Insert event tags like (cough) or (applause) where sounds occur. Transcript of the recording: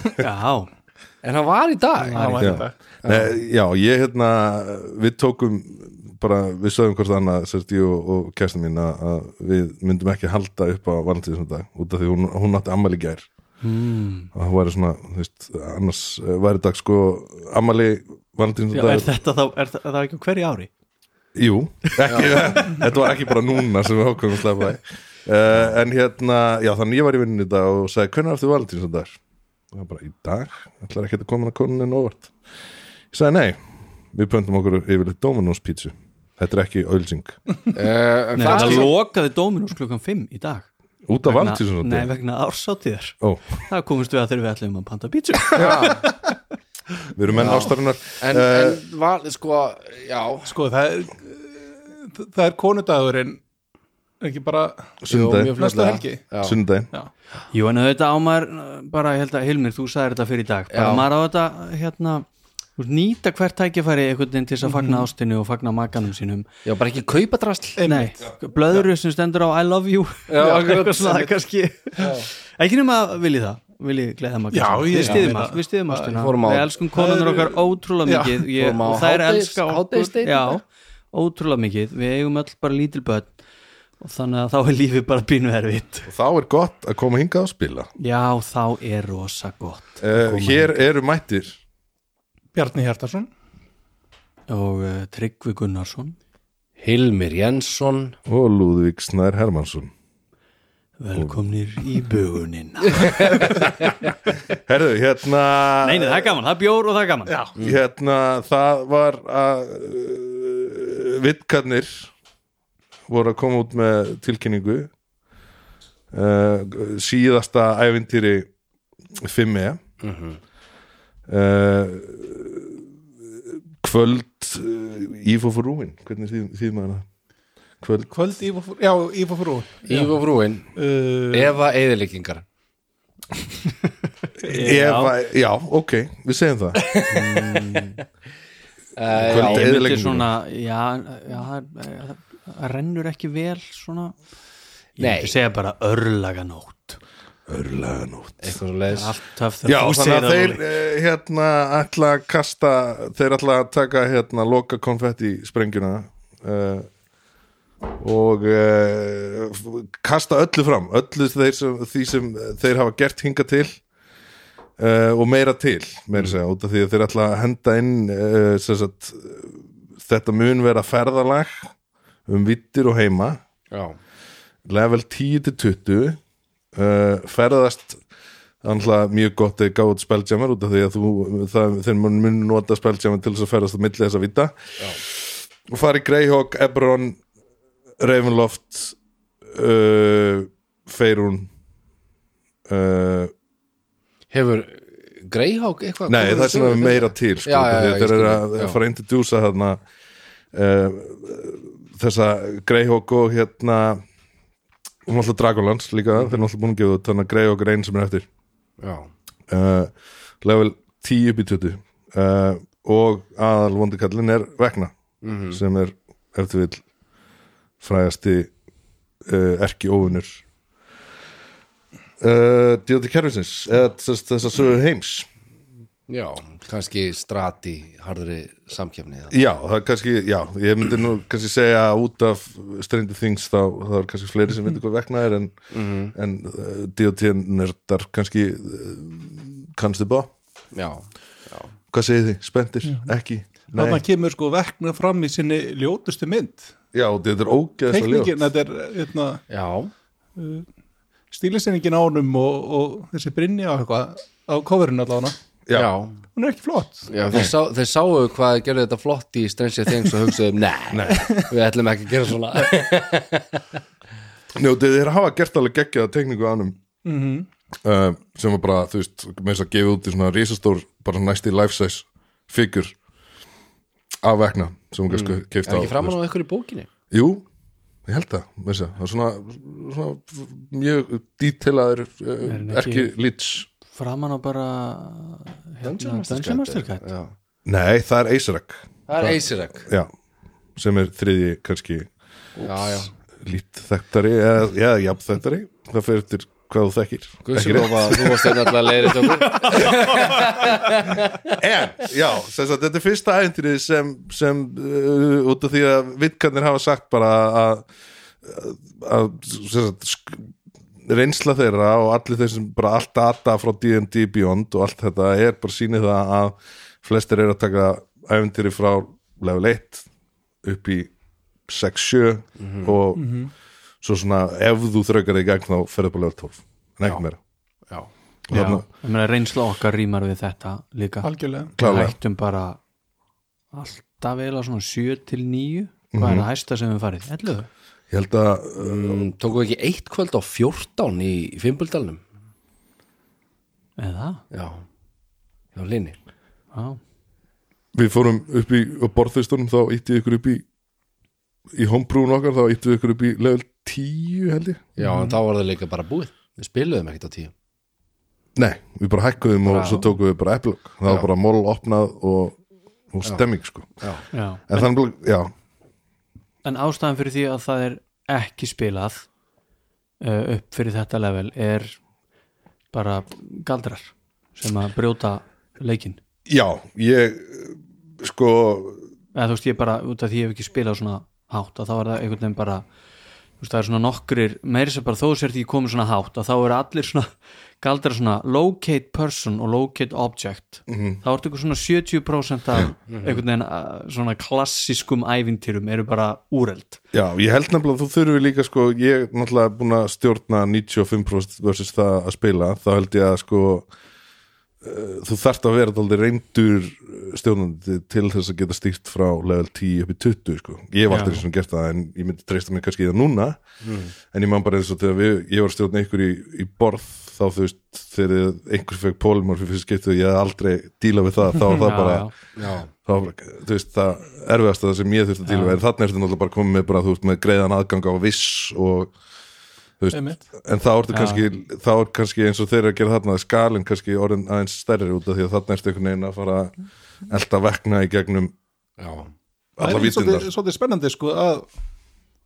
Já, en hann var í dag. Það var Já. þetta Nei, já, ég hérna við tókum bara, við sögum hvort annað sérst ég og, og kæstin mín að við myndum ekki halda upp á valentíðsson dag út af því hún, hún átti ammali gær mm. og það væri svona, þú veist, annars eh, væri dag sko ammali valentíðsson já er dag þetta þá, er það, er það ekki á hverju ári? Jú, ekki, (laughs) þetta var ekki bara núna sem við ákveðum að slepa uh, en hérna, já þannig ég var í vinninu í dag og sagði, hvernig er aftur valentíðsson dag? og það bara, í dag, ætlar ekki að koma að konin óvart ég sagði, nei, við pöntum okkur yfirleitt Dominos pítsu þetta er ekki ölsing uh, (laughs) Nei, það það lokaði Dominus klukkan 5 í dag. Út af valentíðsson Nei, vegna ársáttíðar Ó, Það komumst við að þegar við ætlum að panta pítsu (laughs) við erum menn ástarinnar. En, en var, sko, já. Sko það er það er konudagurinn ekki bara Sunnudaginn. Jú, en þetta ámar bara, ég held að Hilmir, þú sagðir þetta fyrir í dag. Bara Já. maður á þetta, hérna nýta hvert tækifæri einhvern veginn til þess að fagna ástinu og fagna makanum sínum. Já, bara ekki kaupa drasl. Nei, blöðuru sem stendur á I love you. Já, (laughs) eitthvað svona, kannski. Ekki nema að vilji það vilji gleða makan Já, ég- við stiðum allt, við stiðum ástina. Við elskum konunur okkar ótrúlega Já. mikið. Og þær elska okkur. ótrúlega mikið. Við eigum öll bara lítil börn. Og þannig að þá er lífið bara pínu erfitt. Og þá er gott að koma hingað og spila. Já, þá er rosa gott uh, hér eru mættir Bjarni Hjartarsson og uh, Tryggvi Gunnarsson. Hilmir Jensson. Og Lúðvík Snær Hermansson velkomnir í bugunina (laughs) herðu, hérna Nei, nei, það er gaman, það er bjór og það er gaman. Já, hérna það var að uh, vitkarnir voru að koma út með tilkynningu uh, síðasta ævintýri 5e uh, kvöld uh, Íf og frúin hvernig þýð, þýð maður það kvöld. Kvöld Ívo, já, Ívo frú Ívo Frúin, uh, Eva Eðileggingar (laughs) Eva, já, ok, við segjum það. (laughs) Kvöld svona, já, já það, rennur ekki vel svona. Ég myndi segja bara örlaganótt Örlaganótt. Eitthvað svo leiðis Allt töff Já, þannig að þeir eh, hérna ætla að kasta þeir ætla að taka hérna loka konfetti sprengjuna uh, og uh, kasta öllu fram öllu þeir sem, því sem þeir hafa gert hinga til uh, og meira til meira segja, út af því að þeir ætla að henda inn uh, sem sagt, þetta mun vera ferðalag um vittir og heima. Já, level 10 til 20 uh, ferðast Þannig mjög gott að gáða spelljammer út af því að þú, það, þeir mun nota spelljammer til þess að ferðast á milli þess að vita. Já. og fari Greyhawk, Eberron Ravenloft uh, Feirún uh, hefur Greyhawk eitthvað Nei, það er svona meira til sko, þeir eru að fara að introdusa þarna uh, þessa Greyhawk og hérna hún alltaf Dragonlance líka, Mhm. þeir alltaf búin að gefa út þannig að Greyhawk er einn sem er eftir. Uh, level 10 upp í 20 uh, og aðal vondikallin er Vegna Mhm. sem er eftir vil frægasti uh, erki óvinnur Díóti Kerfisins eða þess að sögur heims já. Kannski strati harðri samkefni eða- Já, það er kannski, já, ég myndi nú kannski segja að út af Stranger Things þá, það er kannski fleiri sem veitir hvað vegna er en, en uh, D.O.T. nerdar kannski uh, kannstu bá, já, já, hvað segið þið, spenntir, ekki? Nei, Þarna kemur sko vekna fram í sinni ljótustu mynd. Já, þetta er ógeðslega Tekningin, ljótt. þetta er hérna, já, stílisenningin á honum og, og þessi brinni á á coverinu allavega Já. já. hún er ekki flott Já, þeir, sá, þeir sáu hvað gerðu þetta flott í Stranger Things og hugsaðu, nei, nei, við ætlum ekki að gera svona Njótið þeir hafa gert alveg geggjaða tekningu ánum mm uh, sem var bara, þú veist, með þess að gefa út í svona risastór, bara næst í life size figur af vegna sem hún kannski mm. keift Er á ekki framan á ykkur í bókinni? Jú, ég held það, með þess að það er svona, svona mjög dítilaður uh, hann ekki- erki lits framan á bara hérna, Dungeon Master Cat. Nei, það er Acerek Það er Acerek Já, sem er þriði kannski Já, já. lít þekktari eða, já, jafn þekktari. Það fyrir til hvað þú þekkir. Guðsumlofa, þú varst einn alltaf leiðið okkur. (laughs) En, já, þess að þetta er fyrsta æventrið sem, sem uh, út af því að vitkarnir hafa sagt bara að, að sagt, reynsla þeirra og allir þeir sem bara allt data frá D&D Beyond og allt þetta er bara sýnið það að flestir eru að taka æventyri frá level 1 upp í 6-7 og svo svona ef þú þraukar þig í gegn þá ferðu bara level 12 en ekki meira. Já, Og þarna- ég meina reynsla okkar rýmar við þetta líka. Algjörlega. Við hættum bara alltaf vel á svona 7 til 9 hvað er það hæsta sem við farið? 11? Ég held að uh, mm, tókum við ekki eitt kvöld á 14 í, í Fimbuldalnum eða? Já, já, Linni. Já, við fórum upp í borðþistunum þá ítti ykkur upp í í homebrúin okkar þá ítti ykkur upp í level 10 held ég. Já, en þá var það líka bara búið. Við spiluðum ekkert á tíu. Nei, við bara hækkuðum og svo tókum við bara eplug. Það var bara mól opnað og, og stemming sko. Já, já. En þannig, já, En ástæðan fyrir því að það er ekki spilað uh, upp fyrir þetta level er bara galdrar sem að brjóta leikinn. Já, ég sko, eða þú veist ég bara, út af því ég hef ekki spilað svona hátt að þá er það einhvern veginn bara þú veist það er svona nokkrir, meiri sem bara þó sér því komið svona hátt að þá eru allir svona galdrar svona locate person og locate object. Mhm. þá ertu eitthvað svona 70% af einhvern veginn uh, svona klassískum ævintýrum eru bara úreld. Já, ég held nefnilega að þú þurfi líka sko, ég er náttúrulega búin að stjórna 95% versus það að spila. Þá held ég að sko þú þarft að vera dálítið reyndur stjórnandi til þess að geta stýrt frá level 10 upp í 20 sko. ég hef aldrei svona gert það en ég myndi treysta mig kannski í það núna. En ég man bara eins og þegar við, ég var að stjórna ykkur í, í borð þá þú veist þegar einhver fekk polymorfi fyrir skiptu ég hef aldrei díla við það þá var það bara já. já, var bara, þú veist, það erfiðasta það sem ég þurfti að díla við, en þarna ertu náttúrulega bara komið með bara, þú veist, með greiðan aðgang á viss og, veist, en þá Já. kannski þá er kannski eins og þeir eru að gera þarna skalinn kannski orðin aðeins stærri út af því að þarna ertu einhvern veginn að fara að elta vekna í gegnum já, það alla er vítundar svolítið, svolítið spennandi sko að